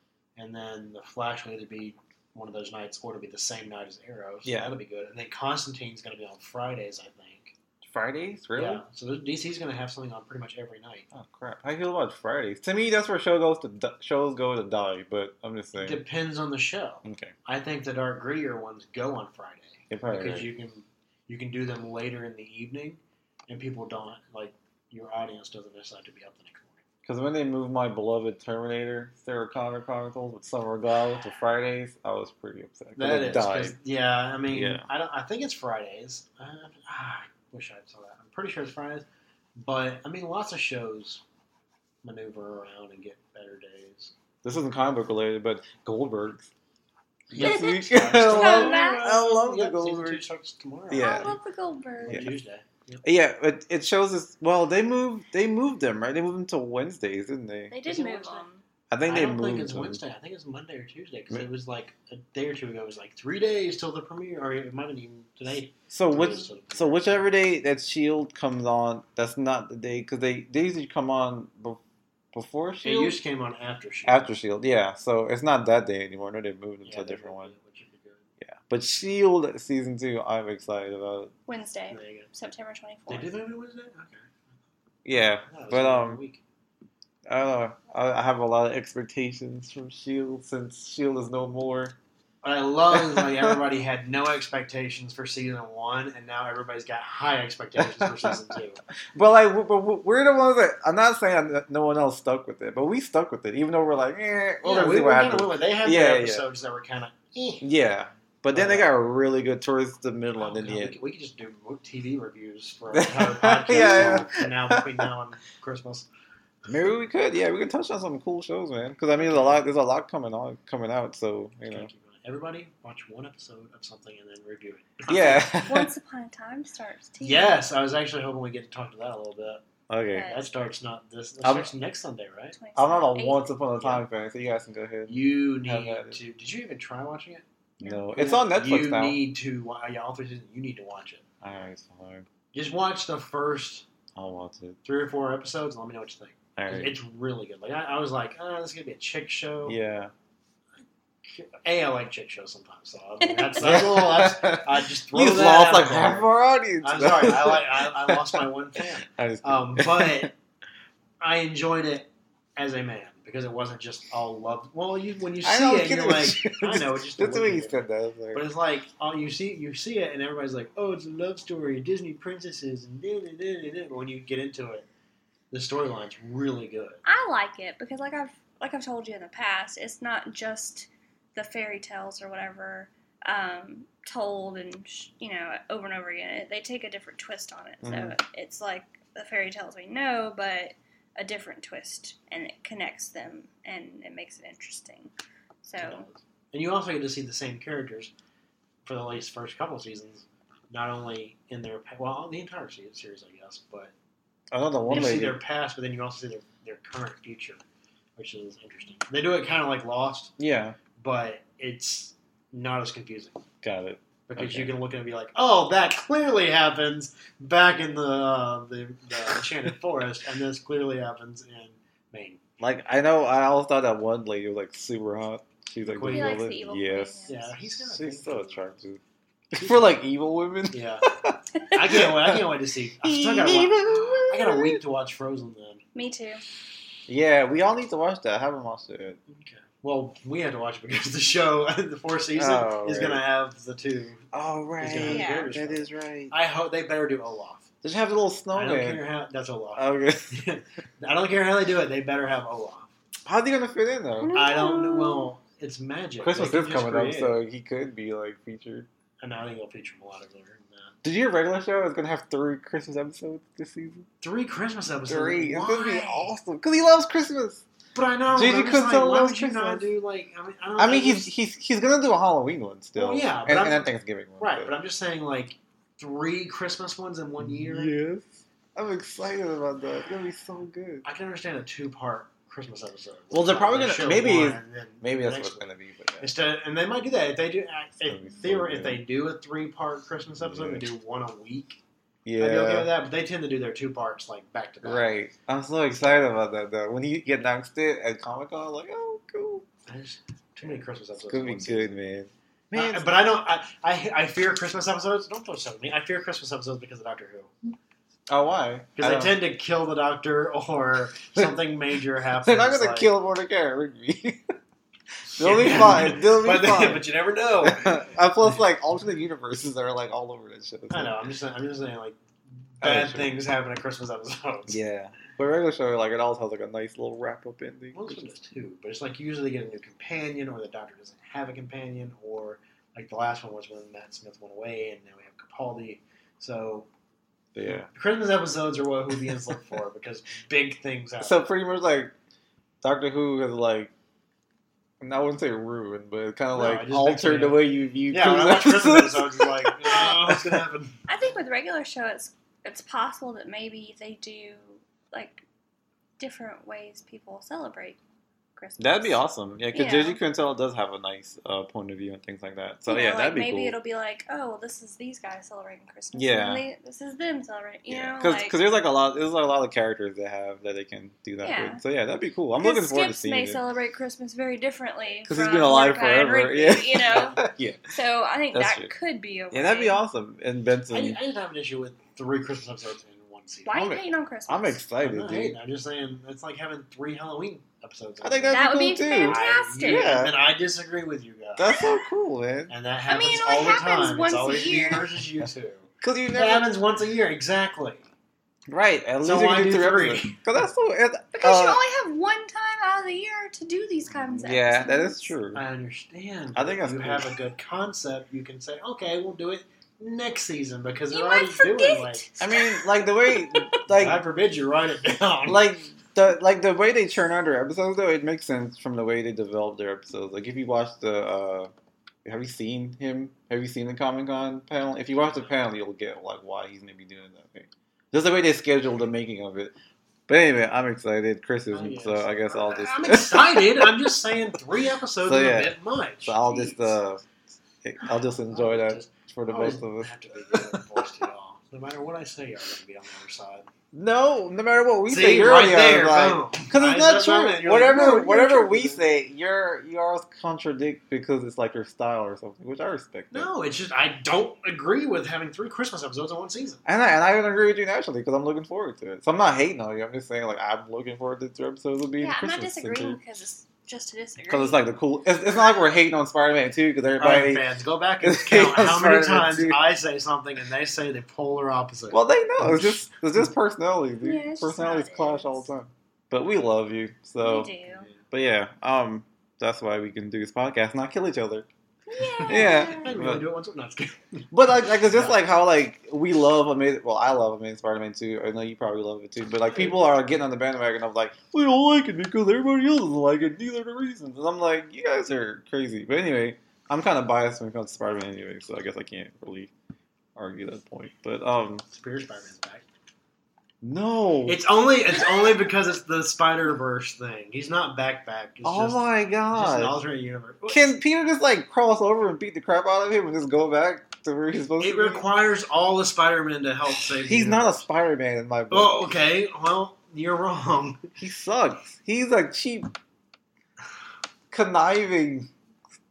and then the Flash will either be one of those nights or it'll be the same night as Arrow. So Yeah. that'll be good. And then Constantine's going to be on Fridays, I think. Fridays, really? Yeah. So DC's going to have something on pretty much every night. Oh crap! I do feel about Fridays? To me, that's where show goes to shows go to die. But I'm just saying. It Depends on the show. Okay. I think the dark grittier ones go on Friday. Because right. you can you can do them later in the evening, and people don't like your audience doesn't decide to be up the next morning. Because when they moved my beloved Terminator, Sarah Connor Chronicles with Summer Glau to Fridays, I was pretty upset. That is, died. yeah. I mean, Yeah. I don't. I think it's Fridays. Uh, ah, I wish I saw that. I'm pretty sure it's Fridays, but I mean, lots of shows maneuver around and get better days. This isn't comic book related, but Goldbergs. Yep. This week, I love, I love the season two Goldbergs. tomorrow. Yeah. I love the Goldberg. On Yeah. Tuesday. Yep. Yeah, it, it shows us. Well, they moved. They moved them right. They moved them to Wednesdays, didn't they? They did it move them. I think they I they don't moved think it's them. Wednesday. I think it's Monday or Tuesday because Ma- it was like a day or two ago. It was like three days till the premiere, or it might have been even today. So which days till the so whichever day that Shield comes on, that's not the day because they they usually come on be, before It Shield. used to came on after Shield. After Shield, yeah. So it's not that day anymore. No, they moved it Yeah, to a different one. it, which would be good. Yeah, but Shield season two, I'm excited about. Wednesday, There you go. September They 24th. did that on Wednesday. Okay. Yeah, Yeah, it was but um. I don't know. I, I have a lot of expectations from Shield since Shield is no more. What I love is like everybody had no expectations for season one, and now everybody's got high expectations for season two. But like, but we're the ones that I'm not saying that no one else stuck with it, but we stuck with it, even though we're like, eh, we'll yeah, we see what happens. win. They had Yeah, yeah. episodes that were kind of. Eh. Yeah, but then they got really good towards the middle Oh, and then the end. we could just do TV reviews for our entire podcast Yeah, from now between now and Christmas. Maybe we could. Yeah, we could touch on some cool shows, man. Because I mean, there's a lot. There's a lot coming on, coming out. So you know, Can't keep going. Everybody, watch one episode of something and then review it. yeah. Once Upon a Time starts. TV. Yes, I was actually hoping we get to talk to that a little bit. okay. Yeah. That starts not this. That I'm- starts next Sunday, right? I'm not a 27th. Once Upon a Time fan, so you guys can go ahead. You need to. Did you even try watching it? No, it's on Netflix you now. need to. wa- Yeah, all three seasons. You need to watch it. Alright, it's fine. Just watch the first I'll watch it. three or four episodes and let me know what you think. Alright. It's really good. Like I, I was like, oh, this is gonna be a chick show. Yeah. A, I like chick shows sometimes. So I mean, that's, that's a little. That's, I just throw you that lost out like there. half our audience. I'm sorry. I like. I, I lost my one fan. Um, but I enjoyed it as a man because it wasn't just all love. Well, you when you see know, it, you're like, you. I know, it's just That's the a way you look said that. Like, But it's like oh, you see you see it, and everybody's like, "Oh, it's a love story, Disney princesses," and da, da, da, da, da. but when you get into it, the storyline's really good. I like it because, like I've like I've told you in the past, it's not just the fairy tales or whatever um, told and sh- you know over and over again. It, they take a different twist on it, so Mhm. it's like the fairy tales we know, but a different twist, and it connects them and it makes it interesting. So And you also get to see the same characters for the least first couple seasons, not only in their well the entire series, I guess, but Another one you see their past, but then you also see their, their current future, which is interesting. They do it kind of like Lost, Yeah, but it's not as confusing got it. because Okay. you can look at it and be like, "Oh, that clearly happens back in the uh, the, the Enchanted Forest, and this clearly happens in Maine." Like I know, I always thought that one lady was like super hot. She's like Queen. the He likes villain. the evil Yes, queen, Yeah, he's got a she's so attractive. For like evil women. Yeah, I can't wait. I can't wait to see. I still got. I got a week to watch Frozen then. me too. Yeah, we all need to watch that. I haven't watched it yet. Okay. Well, we had to watch it because the show, the fourth season, Oh, is right. going to have the two. Oh right. Yeah. that is right. I hope they better do Olaf. Does it have a little I don't care snowman? how that's Olaf. Oh, okay. I don't care how they do it. They better have Olaf. How are they gonna fit in though? I don't know. Well, it's magic. Christmas is coming up, create it. so he could be like featured. And I think he'll feature a lot of later than that. Did your regular show is gonna have three Christmas episodes this season? Three Christmas episodes. Three. It's gonna be Why? awesome because he loves Christmas. But I know. J.J. but just like, why would you not do like? I mean, I, don't I mean, he's he's he's gonna do a Halloween one still. Well, yeah, and, and a Thanksgiving one. right. But I'm just saying, like three Christmas ones in one year. Yes, I'm excited about that. It's gonna be so good. I can understand a two-part Christmas episode. Well, they're probably gonna- show maybe- one Maybe that's next what it's one. gonna be. But yeah. Instead, and they might do that if they do. gonna If, so if they do a three-part Christmas episode, they do one a week. Yeah. I'd be okay with that. But they tend to do their two parts like back to back. Right. I'm so excited about that though. When he announced it at Comic Con, like, oh, cool. Just too many Christmas episodes. in be good, man. Man, Uh, but I don't. I, I I fear Christmas episodes. Don't throw stuff at me. I fear Christmas episodes because of Doctor Who. oh, why? Because I they tend to kill the Doctor or something major happens. They're not gonna like- kill Mordecai Rigby. They'll be fine. They'll be but, fine. but you never know. and plus, like alternate universes are like all over that shit. I know. I'm just. saying- I'm just saying like bad sure. things happen at Christmas episodes. Yeah, but regular show like it always has like a nice little wrap up ending. Well, there's two, but it's like usually they get a new companion, or the Doctor doesn't have a companion, or like the last one was when Matt Smith went away, and now we have Capaldi. So Yeah. Christmas episodes are what Whovians look for because big things happen. So pretty much like Doctor Who has like. I wouldn't say ruined, but kind of No, like just altered the way you view yeah, when I watch Christmas Christmas episodes, it's like, oh, what's gonna happen? I think with regular show, it's it's possible that maybe they do like different ways people celebrate Christmas. That'd be awesome. Yeah, because Yeah. JG Quintel does have a nice uh, point of view and things like that. So You know, yeah, like that'd be maybe cool. it'll be like, oh, well, this is these guys celebrating Christmas. Yeah. and they, this is them celebrating. You yeah, know, because like, there's like a lot there's like a lot of characters that have that they can do that Yeah. with. So yeah, that'd be cool. I'm looking forward to Skips seeing may it celebrate Christmas very differently because he's been alive Mordecai and forever. Rigby, Yeah, you know. yeah, So I think That's that true. could be okay. yeah, that'd be awesome. And Benson, I didn't have an issue with three Christmas episodes in one season. Why are you I'm- hating on Christmas? I'm I'm excited, not dude. I'm just saying it's like having three Halloween episodes. I think in that'd That be would cool be too. fantastic. I, Yeah. and I disagree with you guys. That's so cool, man. and that I happens mean, it only all the happens time. once it's a always year. me versus you two. Because you It never happens once a year, exactly. right. At least So you why can do do three three? Because that's so. It, Because you uh, only have one time out of the year to do these kinds of yeah, that is true. I understand. I think If you cool. have a good concept. You can say, okay, we'll do it next season because they're You already might forget. doing like. I mean, like the way, like I forbid you write it down. like the like the way they churn out their episodes though, it makes sense from the way they develop their episodes. Like if you watch the, uh have you seen him? Have you seen the Comic Con panel? If you watch the panel, you'll get like why he's maybe doing that thing. Just the way they schedule the making of it. But anyway, I'm excited. Chris Oh, isn't, yes. so I guess I'll just. I'm excited. I'm just saying three episodes So, yeah. a bit much. so I'll just uh, I'll just enjoy I'll that just- for the I always both of us. Have to be good and forced to y'all. No matter what I say, y'all gonna be on the other side. No, no matter what we See, say, you're right on the there, other boom. Because it's not true. you're like, no, Whatever, whatever we say, you're you always contradict because it's like your style or something, which I respect. that. No, it's just I don't agree with having three Christmas episodes in one season. and I and I don't agree with you naturally because I'm looking forward to it. So I'm not hating on you. I'm just saying like I'm looking forward to two episodes of being Yeah, I'm not Christmas disagreeing because it's just to disagree. because it's like the cool. It's, it's not like we're hating on Spider-Man too because All right, everybody. fans, go back and count how many Spider-Man times too. I say something and they say the polar opposite. well, they know it's just it's just personalities. dude. Yeah, it's personalities how clash is. all the time. But we love you. So, we do. but yeah, um, that's why we can do this podcast, not kill each other. Yeah. Yeah. I'd really do it once. No, it's good. But like, like it's just like how like we love Amazing. Well, I love Amazing Spider-Man too. I know you probably love it too. But like people are getting on the bandwagon of like we don't like it because everybody else doesn't like it. These are the reasons. And I'm like, you guys are crazy. But anyway, I'm kind of biased when it comes to Spider-Man anyway, so I guess I can't really argue that point. But um, Superior Spider-Man's back. No. It's only it's only because it's the Spider Verse thing. He's not back back. It's oh just, my it's just an god. alternate universe. Can Peter just like cross over and beat the crap out of him and just go back to where he's supposed it to be? It requires all the Spider-Man to help save. the He's not a. Spider-Man in my book. Oh, okay. Well, you're wrong. He sucks. He's a cheap, conniving.